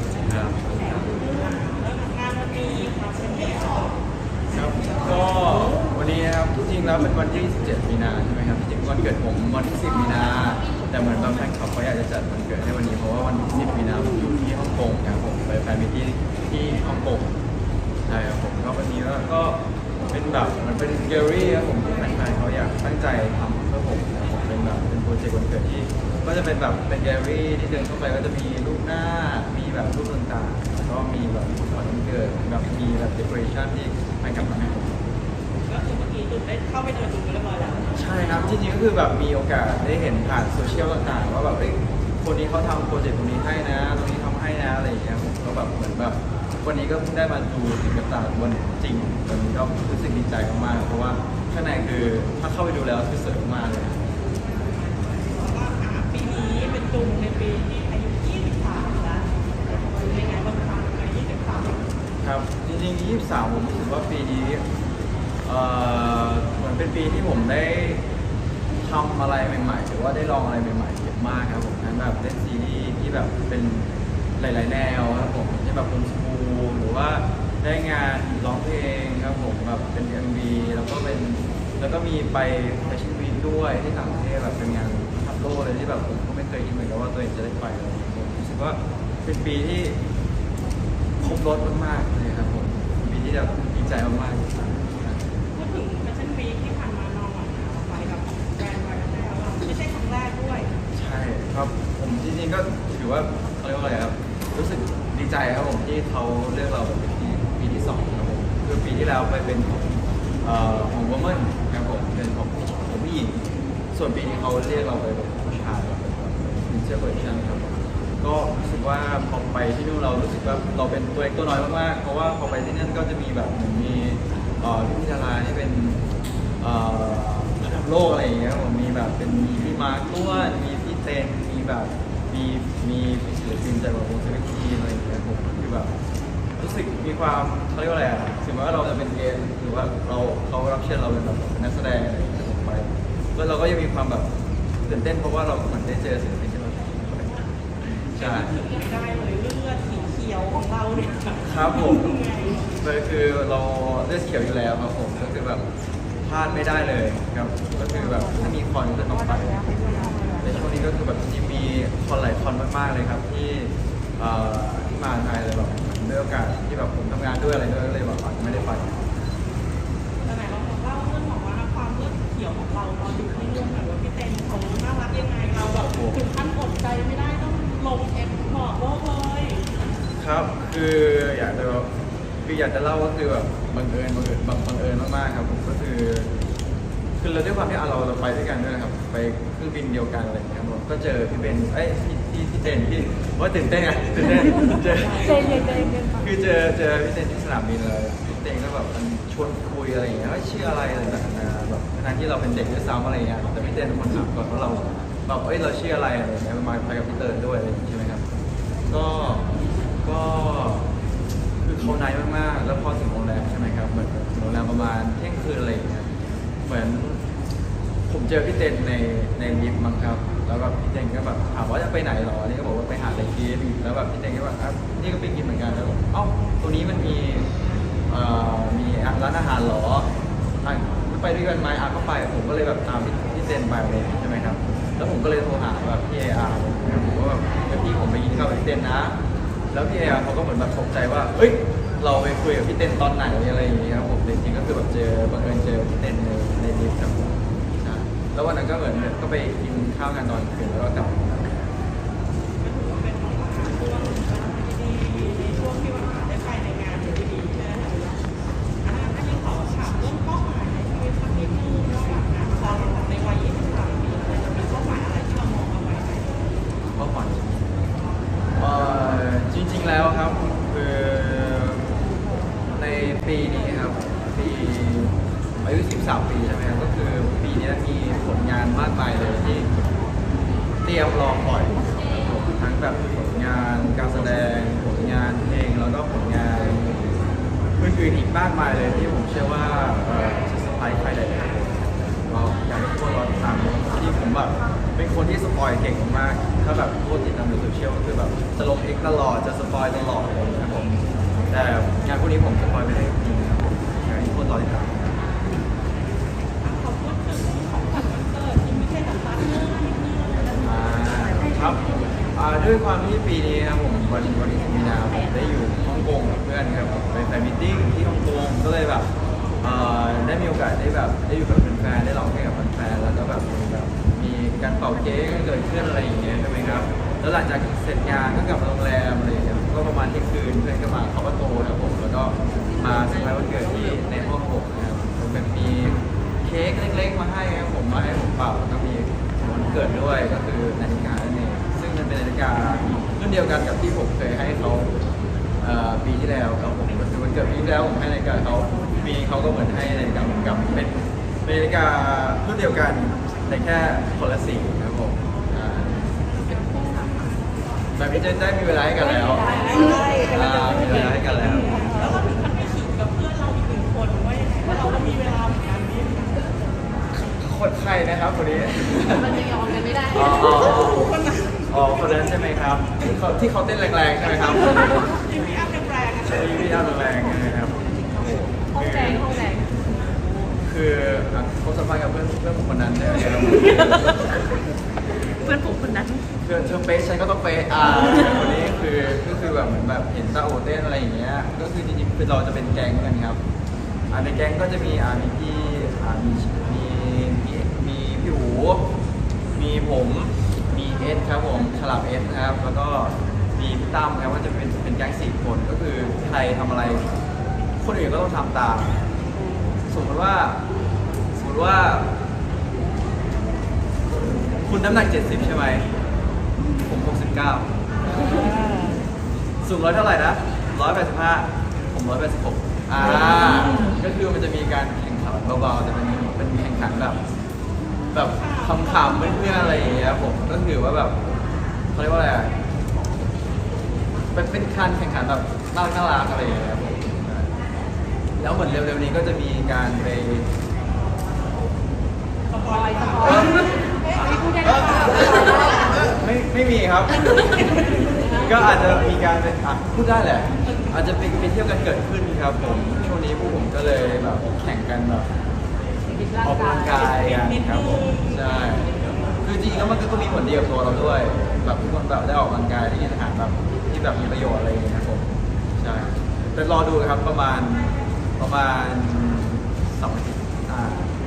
ครับงานวันนี้ค่ะเป็นไงออกครับก็วันนี้นะครับจริงๆแล้วเป็นวันที่ 17 มีนาใช่ไหมครับจริงๆวันเกิดผมวันที่ 10 มีนา แต่เหมือนบางแฟนคลับเขาอยากจะจัดวันเกิดให้วันนี้เพราะว่าวันที่ 10 มีนาผมอยู่ที่ฮ่องกงครับผมไปแฟนมิตที่ที่ฮ่องกงใช่ครับผมก็วันนี้ก็ เป็นแบบเหมือนเป็นแกลเลอรี่ครับผมที่แฟนๆเขาอยากตั้งใจทำเพื่อผมนะครับผมเป็นแบบเป็นโปรเจกต์วันเกิดที่ก็จะเป็นแบบเป็นแกลเลอรี่ที่เดินเข้าไปก็จะมีรูปหน้า มีแบบรูปต่างๆแล้วก็มีแบบของวันเกิดแบบมีแบบเดคอเรชันที่แฟนคลับทำให้ผมก็คือเมื่อกี้จุดได้เข้าไปเดินดูเรียบร้อยแล้วใช่ครับจริงๆก็คือแบบมีโอกาสได้เห็นผ่านโซเชียลต่างๆว่าแบบเอ้ยคนนี้เขาทำโปรเจกต์ตรงนี้ให้นะตรงนี้ทำให้นะอะไรอย่างเงี้ยผมก็แบบเหมือนแบบ วันนี้ก็เพิ่งได้มาดูถึงกับตาวันจริงวันนี้ก็รู้สึกดีใจมากๆเพราะว่าข้างในคือถ้าเข้าไปดูแล้วคือสวยมากๆเลยแล้วก็อ่าปีนี้เป็นจุงในปีที่อายุ23แล้วเป็นไงบ้างคะใน23ครับจริงๆ23ผมรู้สึกว่าปีนี้เอ่อเหมือนเป็นปีที่ผมได้ทำอะไรใหม่ๆหรือว่าได้ลองอะไรใหม่ๆเยอะมากครับผมทั้งแบบเล่นซีรีส์ที่แบบเป็นหลาย ๆ แนวครับผมที่แบบคุณ สกูหรือว่าได้งานร้องเพลงครับผมแบบเป็น MV แล้วก็เป็นแล้วก็มีไปแฟชั่นวีคด้วยที่ต่างประเทศแบบเป็นงานทับโลกเลยที่แบบผมก็ไม่เคยคิดเหมือนกันว่าตัวเองจะได้ไปเลยผมรู้สึกว่าเป็นปีที่ครบรถมากๆเลยครับผมปีที่แบบดีใจมากพูดถึงแฟชั่นวีคที่ผ่านมาน้องอะไปกับแบรนด์ไวท์แล้วไม่ใช่ครั้งแรกด้วยๆใช่ครับผมจริงๆก็ถือว่าเขาเรียกว่าอะไรครับรู้สึก ดีใจครับผมที่เขาเลือกเราเป็นที่ปีที่สองครับผมคือปีที่แล้วไปเป็นของเอ่อของวอร์มนครับผมเป็นของของผู้หญิงส่วนปีนี้เขาเรียกเราไปเป็นผู้ชายเราเป็นแบบมิเชอเวอร์ชันครับผมก็รู้สึกว่าพอไปที่นู่นเรารู้สึกว่าเราเป็นตัวเล็กตัวน้อยมากๆเพราะว่าพอไปที่นั่นก็จะมีแบบเหมือนมีเอ่อพี่ดาราที่เป็นเอ่อระดับโลกอะไรอย่างเงี้ยผมมีแบบเป็นมีพี่มาร์คต้วนมีพี่เต้นมีแบบมีมีพี่ ศิลปินจากแบบวงเซเว่นทีอะไรอย่างเงี้ยผมคือแบบรู้สึกมีความเขาเรียกว่าอะไรอะถึงว่าเราจะเป็นเกมหรือว่าเราเขารับเชิญเราเป็นแบบนักแสดงอะไรอย่างเงี้ยผมไปแล้วเราก็ยังมีความแบบตื่นเต้นเพราะว่าเราเหมือนได้เจอศิลปินที่เราชอบใช่ได้เลยเลือดสีเขียวของเราเนี่ยครับผมยังไงเลยคือเราเลือดเขียวอยู่แล้วครับผมก็คือแบบพลาดไม่ได้เลยครับก็คือแบบถ้ามีคอนก็ต้องไป ในช่วงนี้ก็คือแบบจริงๆมีคนหลายคนมากๆเลยครับที่เอ่อที่มาไทยเลยแบบด้วยโอกาสที่แบบผมทำงานด้วยอะไรด้วยก็เลยแบบอาจจะไม่ได้ไป แต่ไหนเราบอกเล่าเรื่องของว่าความเลือดเขียวของเราตอนอยู่ที่นู่นแบบว่าพี่เต้นเขาน่ารักยังไงเราแบบถึงขั้นอดใจไม่ได้ต้องลงเอ็มบอกโลกเลยครับ คืออยากจะคืออยากจะเล่าก็คือแบบบังเอิญบังเอิญบังบังเอิญมากๆครับผมก็คือ คือเราด้วยความที่เราเราไปด้วยกันด้วยนะครับ ไปเครื่องบินเดียวกันอะไรอย่างเงี้ยครับก็เจอพี่เบนเอ้ยพี่พี่พี่เต้นพี่ว่าตื่นเต้นอะตื่นเต้นเจอใจเย็นใจเย็นคือเจอเจอพี่เต้นที่สนามบินเลยพี่เต้นก็แบบมันชวนคุยอะไรอย่างเงี้ยว่าชื่ออะไรอะไรต่างๆแบบทั้งที่เราเป็นเด็กด้วยซ้ำอะไรเงี้ยแต่พี่เต้นเป็นคนถามก่อนว่าเราแบบเอ้ยเราชื่ออะไรอะไรเงี้ยมาไปกับพี่เติร์นด้วยอะไรอย่างงี้ใช่ไหมครับ ก็ก็คือเขาไนท์มากๆ แล้วพอถึงโรงแรมใช่ไหมครับเหมือนโรงแรมประมาณเที่ยงคืนอะไรอย่างเงี้ย เหมือน ผมเจอพี่เต้นในในลิฟต์มั้งครับ แล้วแบบพี่เต้นก็แบบถามว่าจะไปไหนหรอนี่ก็บอกว่าไปหาอะไรกินแล้วแบบพี่เต้นก็แบบอะนี่ก็ไปกินเหมือนกันแล้วอกเอ้าตรงนี้มันมีเอ่อมีร้านอาหารหรออะไปด้วยกันไหมอะก็ไปผมก็เลยแบบตามพี่พี่เต้นไปเลยใช่ไหมครับ แล้วผมก็เลยโทรหาแบบพี่เออาร์ผมก็แบบพี่ผมไปกินข้าวกับพี่เต้นนะ แล้วพี่เออาร์เขาก็เหมือนแบบตกใจว่าเอ้ยเราไปคุยกับพี่เต้นตอนไหนอะไรอย่างเงี้ยครับผมแต่จริงๆก็คือแบบเจอบังเอิญเจอพี่เต้นในในลิฟต์ครับผม ใช่ แล้ววันนั้นก็เหมือนก็ไปกินข้าวกันตอนคืนแล้วก็กลับ ก็ถือว่าเป็นของอาหารช่วงดีๆในช่วงที่ว่าได้ไปในงานดีๆใช่ไหมคะอ่าถ้ายังขอถามเรื่องเป้าหมายในชีวิตสักนิดนึงว่าแบบนะพอเราในวัย23ปีเราจะมีเป้าหมายอะไรที่เรามองเอาไว้ไหม เมื่อก่อนเอ่อจริง ๆแล้วครับคือในปีนี้ครับปี อายุ 13 ปีใช่ไหมครับก็คือปีนี้มีผลงานมากมายเลยที่เตรียมรอปล่อยครับผมทั้งแบบผลงานการแสดงผลงานเพลงแล้วก็ผลงานอื่นๆอีกมากมายเลยที่ผมเชื่อว่าเอ่อจะเซอร์ไพรส์ใครหลายๆคนก็อยากให้ทุกคนรอติดตามที่ผมแบบเป็นคนที่สปอยเก่งมากๆถ้าแบบทุกคนติดตามในโซเชียลก็คือแบบจะลงเอกตลอดจะสปอยตลอดนะครับผมแต่งานพวกนี้ผมสปอยไม่ได้จริงนะครับผมอยากให้ทุกคนรอติดตาม ความที่ปีนี้ครับผมวันวันที่มีนาผมได้อยู่ฮ่องกงกับเพื่อนครับผมไปแฟนมิทติ้งที่ฮ่องกงก็เลยแบบเอ่อได้มีโอกาสได้แบบได้อยู่กับแฟนๆได้ร้องเพลงกับแฟนๆแล้วก็แบบมีแบบมีการเป่าเค้กเกิดขึ้นอะไรอย่างเงี้ยใช่ไหมครับแล้วหลังจาก นเดียวกันกับที่ผมเคยให้เขาปีที่แล้วครับผมก็คือวันเกิดปีที่แล้วผมให้นาฬิกาเขาปีเขาก็เหมือนให้นาฬิกาผมกลับเป็นนาฬิการุ่นเดียวกันแต่แค่คนละสีครับผมแบบนี้จะได้มีเวลาให้กันแล้วมีเวลาให้กันแล้วแล้วก็ถึงขั้นไปขิงกับเพื่อนเราอีกหนึ่งคนว่ายังไงว่าเราก็มีเวลาเหมือนกันนี่คนใครนะครับคนนี้มันจะยอมกันไม่ได้อ๋ออ๋อ อ๋อคนนั้นใช่ไหมครับ ที่เขาที่เขาเต้นแรงๆใช่ไหมครับที่พี่อ้ำแรงๆอะใช่พี่อ้ำแรงๆนะครับห้องแดงห้องแดงคืออะเขาสัมภาษณ์กับเพื่อนเพื่อนผมคนนั้นใช่ไหมครับเพื่อนผมคนนั้นเพื่อนเธอเป๊ะฉันก็ต้องเป๊ะอ่าคนนี้คือก็คือแบบเหมือนแบบเห็นตาโอเต้นอะไรอย่างเงี้ยก็คือจริงๆคือเราจะเป็นแก๊งกันครับอ่าในแก๊งก็จะมีอ่ามีพี่อ่ามีมีมีมีพี่หูมีผมมีเอ สครับผมฉลาบเอสนะครับ แล้วก็มีพี่ตั้มครับก็จะเป็นเป็นแก๊งสี่คนก็คือใครทำอะไร คนอื่นก็ต้องทำตาม สมมติว่า สมมติว่า คุณน้ำหนัก 70 ใช่ไหม ผม 69 สูงร้อยเท่าไหร่นะ 185 ผม 186 อ่า ก็คือมันจะมีการแข่งขันเบาๆแต่เป็นเป็นแข่งขันแบบ แบบขำๆเพื่อนๆอะไรอย่างเงี้ยผมก็คือว่าแบบเขาเรียกว่าอะไรอะเป็นเป็นการแข่งขันแบบน่ารักน่ารักอะไรอย่างเงี้ยครับผมใช่แล้วเหมือนเร็วๆนี้ก็จะมีการไปสปอยล์สปเออยอล์ไม่พูดได้หรือเปล่าไม่ไม่มีครับ ก็อาจจะมีการเป็นอะพูดได้แหละ อาจจะเป็นไปเที่ยวกันเกิดขึ้นครับผมช่วงนี้พวกผมก็เลยแบบแข่งกันแบบ ออกกำลังกายกันครับผมใช่คือจริงๆแล้วมันก็มีผลดีกับตัวเราด้วยแบบทุกคนแบบได้ออกกำลังกายได้กินอาหารแบบที่แบบมีประโยชน์อะไรอย่างเงี้ยครับผมใช่แต่รอดูครับประมาณประมาณสองอาทิตย์อ่า